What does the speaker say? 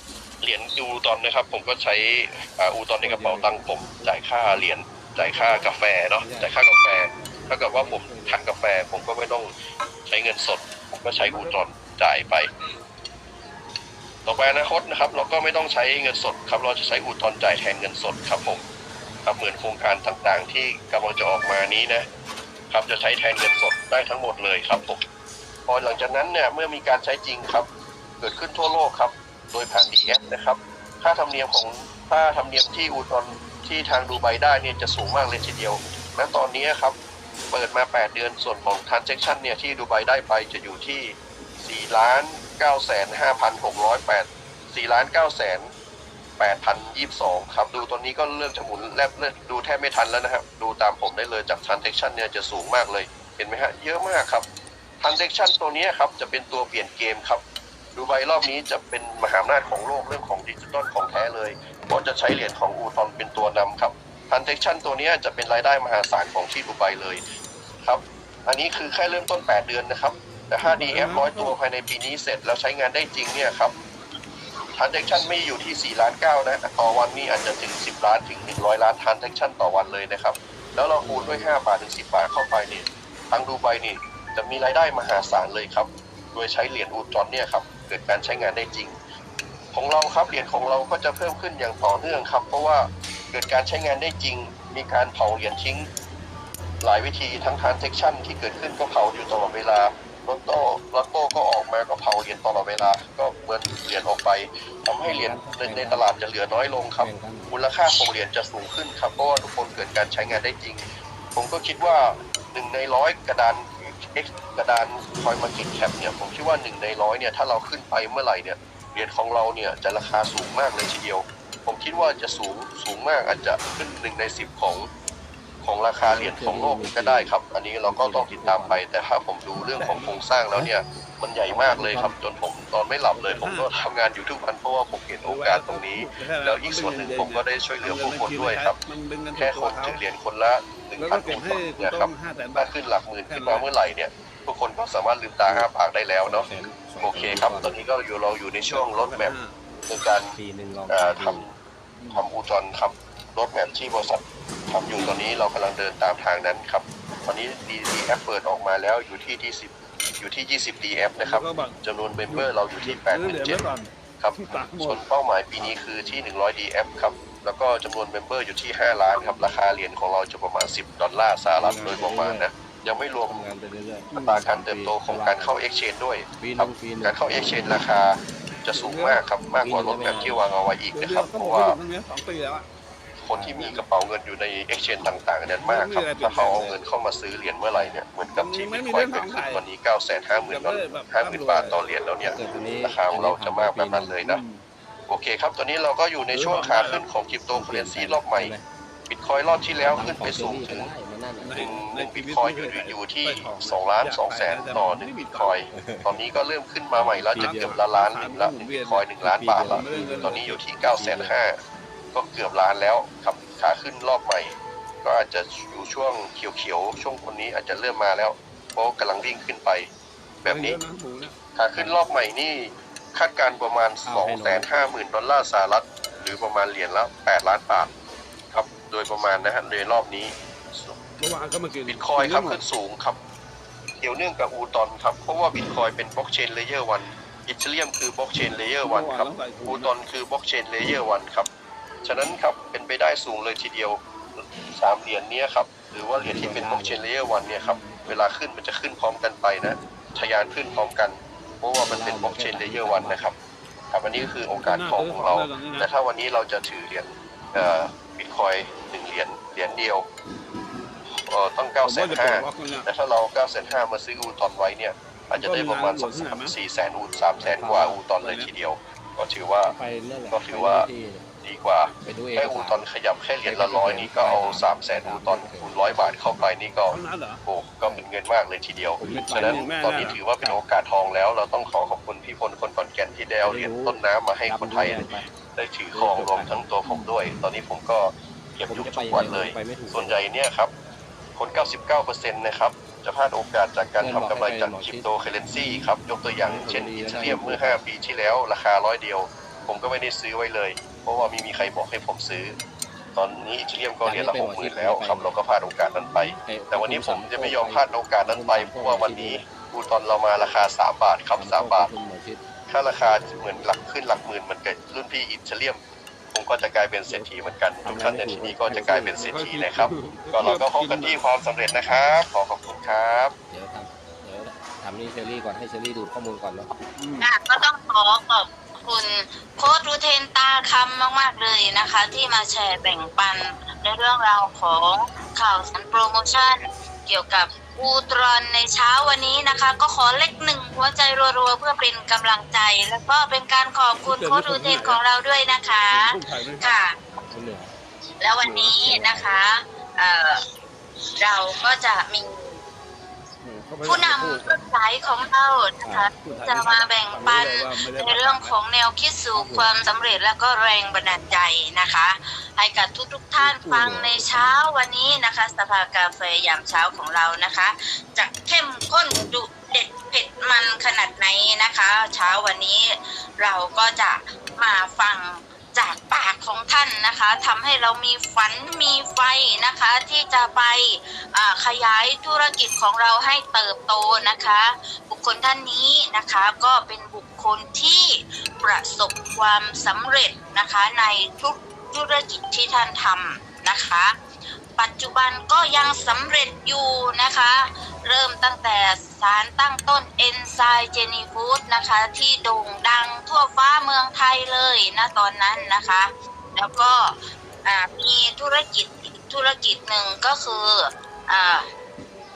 เหรียญอูตอนนะครับ ผมก็ใช้อ่าอูตอนในกระเป๋าตังค์ผมจ่ายค่าเหรียญจ่ายค่ากาแฟเนาะจ่ายค่ากาแฟถ้าเกิดว่าผมทานกาแฟผมก็ไม่ต้องใช้เงินสด ผมก็ใช้อูตอนจ่ายไป ต่อไปอนาคตนะครับ เราก็ไม่ต้องใช้เงินสดครับเราจะใช้อูตอนจ่ายแทนเงินสดครับผมครับเหมือนโครงการต่างๆ ที่กำลังจะออกมานี้นะครับจะใช้แทนเงินสดได้ทั้งหมดเลยครับผมพอหลังจากนั้นเนี่ยเมื่อมีการใช้จริงครับ เกิดขึ้นทั่วโลกครับ โดยผ่าน DS นะครับ ค่าธรรมเนียมของค่าธรรมเนียมที่อูตอนที่ทางดูไบได้เนี่ยจะสูงมากเลยทีเดียวและตอนนี้ครับเปิดมา 8 เดือนส่วนของ transaction เนี่ยที่ดูไบได้ไปจะอยู่ที่ 4 ล้าน 9แสน5,608 4ล้าน9แสน8,022ครับ ดูตอนนี้ก็เริ่มจะหมุนแลบเริ่มดูแทบไม่ทันแล้วนะครับ ดูตามผมได้เลยจาก transaction เนี่ยจะสูงมากเลย เห็นไหมฮะ เยอะมากครับ transaction ตัวนี้ครับ จะเป็นตัวเปลี่ยนเกมครับดูไบรอบนี้จะเป็นมหาอำนาจของโลกเรื่องของดิจิตอลของแท้เลยเพราะจะใช้เหรียญของอูทอนเป็นตัวนำครับ transaction ตัวนี้จะเป็นรายได้มหาศาลของที่ดูไบเลยครับ อันนี้คือแค่เริ่มต้น 8 เดือนนะครับ แต่ถ้า DF ร้อยตัวภายในปีนี้เสร็จแล้วใช้งานได้จริงเนี่ยครับ transaction ไม่อยู่ที่ 4 ล้าน9นะต่อวันนี้อาจจะถึง 10 ล้านถึง 100 ล้าน transaction ต่อวันเลยนะครับ แล้วเราคูณด้วย 5 บาทถึง 10 บาทเข้าไปเนี่ยทางดูไบนี่จะมีรายได้มหาศาลเลยครับ โดยใช้เหรียญอูจอนเนี่ยครับเกิดการใช้งานได้จริง ของเราครับเหรียญของเราก็จะเพิ่มขึ้นอย่างต่อเนื่องครับ เพราะว่าเกิดการใช้งานได้จริง มีการเผาเหรียญทิ้ง หลายวิธีทั้ง transaction ที่เกิดขึ้นก็เผาอยู่ตลอดเวลา ลอตโต้ลอตโต้ก็ออกมาก็เผาเหรียญตลอดเวลา ก็เหมือนเหรียญออกไปทำให้เหรียญในในตลาดจะเหลือน้อยลงครับแข่งกันมูลค่าของเหรียญจะสูงขึ้นครับเพราะว่าทุกคนเกิดการใช้งานได้จริง ผมก็คิดว่าหนึ่งในร้อยกระดาน X กระดานคอยมาเก็ตแคปเนี่ยผมคิดว่าหนึ่งในร้อยเนี่ยถ้าเราขึ้นไปเมื่อไหร่เนี่ยเหรียญของเราเนี่ยจะราคาสูงมากเลยทีเดียว ผมคิดว่าจะสูงสูงมากอาจจะขึ้นหนึ่งในสิบของ ของราคาเหรียญของโลกก็ได้ครับ อันนี้เราก็ต้องติดตามไป แต่ถ้าผมดูเรื่องของโครงสร้างแล้วเนี่ย มันใหญ่มากเลยครับ จนผมนอนไม่หลับเลย ผมก็ทำงานอยู่ทุกวันเพราะว่าผมเห็นโอกาสตรงนี้ แล้วอีกส่วนหนึ่งผมก็ได้ช่วยเหลือผู้คนด้วยครับ แค่คนถือเหรียญคนละหนึ่งแล้วพัก็นกคดนให้เนี่ยต้ครัอบงห้าแสนถ้าบาทขึ้นหลักหมื่นขึ้นมาเมื่อไหร่เนี่ยทุกคนก็สามารถลืมตาอ้าปากได้แล้วเนาะโอเคครับ ตอนนี้ก็อยู่เราอยู่ในช่วงรถแมพในการปีหนึ่งลองเอ่อทำทำอูจอนครับ รถแมพที่บริษัททำอยู่ตอนนี้เรากำลังเดินตามทางนั้นครับ ตอนนี้ DF เปิดออกมาแล้วอยู่ที่ที่10อยู่ที่ 20 DF นะครับแล้วก็บังจำนวนเมมเบอร์เราอยู่ที่ซื้อเหรียญไว้ก่อน87,000ครับส่วนเป้าหมายปีนี้คือที่ 100 DF ครับ แล้วก็จำนวนเมมเบอร์อยู่ที่ 5 ล้านครับ ราคาเหรียญของเราจะประมาณ 10 ดอลลาร์สหรัฐโดยประมาณนะยังไม่รวมทำงานไปเรื่อยๆอัตราการเติบโตของการเข้า Exchange ด้วยครับการเข้า Exchange ราคาจะสูงมากครับ มากกว่ารถแบบที่วางเอาไว้อีกนะครับ เพราะว่า คนที่มีกระเป๋าเงินอยู่ใน Exchange ต่างๆนั้นมากครับถ้าเขาเอาเงินเข้ามาซื้อเหรียญเมื่อไหร่เนี่ยเหมือนกับที่บิตคอยน์เกิดขึ้นวันนี้9 5 0 0 0 0ดอล50,000บาทต่อเหรียญแล้วเนี่ยเกิดอันนี้ราคาของเราจะมากแบบนั้นเลยนะ โอเคครับ ตอนนี้เราก็อยู่ในช่วงขาขึ้นของคริปโตเคอเรนซีรอบใหม่บิตคอยรอบที่แล้วขึ้นไปสูงถึงหนึ่งหนึ่งบิตคอยอยู่อยู่ที่สองล้านสองแสนต่อหนึ่งบิตคอย ตอนนี้ก็เริ่มขึ้นมาใหม่แล้วจะเกือบละล้านหนึ่งละหนึ่งบิตคอยหนึ่งล้านบาทละตอนนี้อยู่ที่เก้าแสนห้า ก็เกือบล้านแล้วครับขาขึ้นรอบใหม่ ก็อาจจะอยู่ช่วงเขียวๆช่วงคนนี้อาจจะเริ่มมาแล้ว เพราะกำลังวิ่งขึ้นไป แบบนี้ขาขึ้นรอบใหม่นี่คาดการณ์ประมาณ 2 5 0 0 0 0 ดอลลาร์สหรัฐ หรือประมาณเหรียญละ 8 ล้านบาทครับ โดยประมาณนะฮะในรอบนี้เมื่อวานก็มากินบิตคอยครับขึ้นสูงครับ เกี่ยวเนื่องกับอูตอนครับ เพราะว่าบิตคอยเป็นบล็อกเชนเลเยอร์วันอีเทเรียมคือบล็อกเชนเลเยอร์วันครับอูตอนคือบล็อกเชนเลเยอร์วันครับ ฉะนั้นครับเป็นไปได้สูงเลยทีเดียวสามเหรียญเนี้ยครับหรือว่าเหรียญที่เป็นบล็อกเชนเลเยอร์วันเนี่ยครับเวลาขึ้นมันจะขึ้นพร้อมกันไปนะทะยานขึ้นพร้อมกัน เพราะว่ามันเป็นบล็อกเชนเลเยอร์วันนะครับครับอันนี้คือโอกาสทองของเราแต่ถ้าวันนี้เราจะถือเหรียญบิตคอยหนึ่งเหรียญเหรียญเดียวต้องเก้าแสนห้าแต่ถ้าเรา9ก้าแสนห้ามาซื้ออูตอนไว้เนี่ยอาจจะได้ประมาณสักสี่แสนอูสามแสนกว่าอูตอนเลยทีเดียว ก็ถือว่าก็ถือว่า ดีกว่าไปดูเอกแค่อูตอนขยับแค่เหรียญละร้อยนี่ก็เอาสามแสนอูตอนคูณร้อยบาทเข้าไปนี่ก็เท่านั้นเหรอโอ้ก็เป็นเงินมากเลยทีเดียวผมไม่ไปฉะนั้นแม่ตอนนี้ถือว่าเป็นโอกาสทองแล้ว เราต้องขอขอบคุณพี่พลคนขอนแก่นที่ได้เอาเหรียญต้นน้ำมาให้คนไทย ได้ถือครองรวมทั้งตัวผมด้วย ตอนนี้ผมก็เก็บผมทุกจะทุไปกวันเลยไปไม่ถูกส่วนใหญ่เนี่ยครับ คน 99%นะครับจะพลาดโอกาสจากการทำกำไรจากคริปโตเคอเรนซีครับ ยกตัวอย่างเช่นอีเทเรียมเมื่อ 5 ปีที่แล้วราคาร้อยเดียวพผมก็ไม่ได้ซื้อไว้เลย เพราะว่าไม่มีใครบอกให้ผมซื้อ ตอนนี้อีเทเรียมก็เหรียญละหกหมื่นแล้วครับเราก็พลาดโอกาสนั้นไป แต่วันนี้ผมจะไม่ยอมพลาดโอกาสนั้นไปเพราะว่าวันนี้อูตอนเรามาราคา 3 บาทครับ3บาทคุณหมอชิดถ้าราคาเหมือนหลักขึ้นหลักหมื่นเหมือนกับรุ่นพี่อิตาเลียมผมก็จะกลายเป็นเศรษฐีเหมือนกันทุกท่านในที่นี้ก็จะกลายเป็นเศรษฐีนะครับ ก็เราก็พบกันที่ความสำเร็จนะครับขอขอบคุณครับเดี๋ยวทำเดี๋ยวทำนี่เชอรี่ก่อนให้เชอรี่ดูดข้อมูลก่อนเนาะอืมค่ะก็ต้องขอขอบ คุณโค้ดรูเทนตาคำมาก ๆ เลยนะคะ ที่มาแชร์แบ่งปันในเรื่องราวของข่าวสารโปรโมชั่น เกี่ยวกับอูตรอนในเช้าวันนี้นะคะ ก็ขอเลขหนึ่งหัวใจรัวๆ เพื่อเป็นกำลังใจ แล้วก็เป็นการขอบคุณโค้ดรูเทนของเราด้วยนะคะพูดไทยด้วยค่ะคุณเหนือแล้ววันนี้นะคะเอ่อเราก็จะมี ผู้นำรุ่นสายของเรานะคะจะมาแบ่งปันในเรื่องของแนวคิดสู่ความสำเร็จและก็แรงบันดาลใจนะคะ ให้กับทุกๆทท่านฟังในเช้าวันนี้นะคะ สภากาแฟยามเช้าของเรานะคะ จะเข้มข้นดุเด็ดเผ็ดมันขนาดไหนนะคะ เช้าวันนี้เราก็จะมาฟัง จากปากของท่านนะคะทำให้เรามีฝันมีไฟนะคะ ที่จะไปขยายธุรกิจของเราให้เติบโตนะคะ บุคคลท่านนี้นะคะก็เป็นบุคคลที่ประสบความสำเร็จนะคะในทุกธุรกิจที่ท่านทำนะคะ ปัจจุบันก็ยังสำเร็จอยู่นะคะ เริ่มตั้งแต่สารตั้งต้นเอนไซม์เจนีฟูดนะคะ ที่โด่งดังทั่วฟ้าเมืองไทยเลยนะตอนนั้นนะคะ แล้วก็มีธุรกิจธุรกิจหนึ่งก็คืออ่า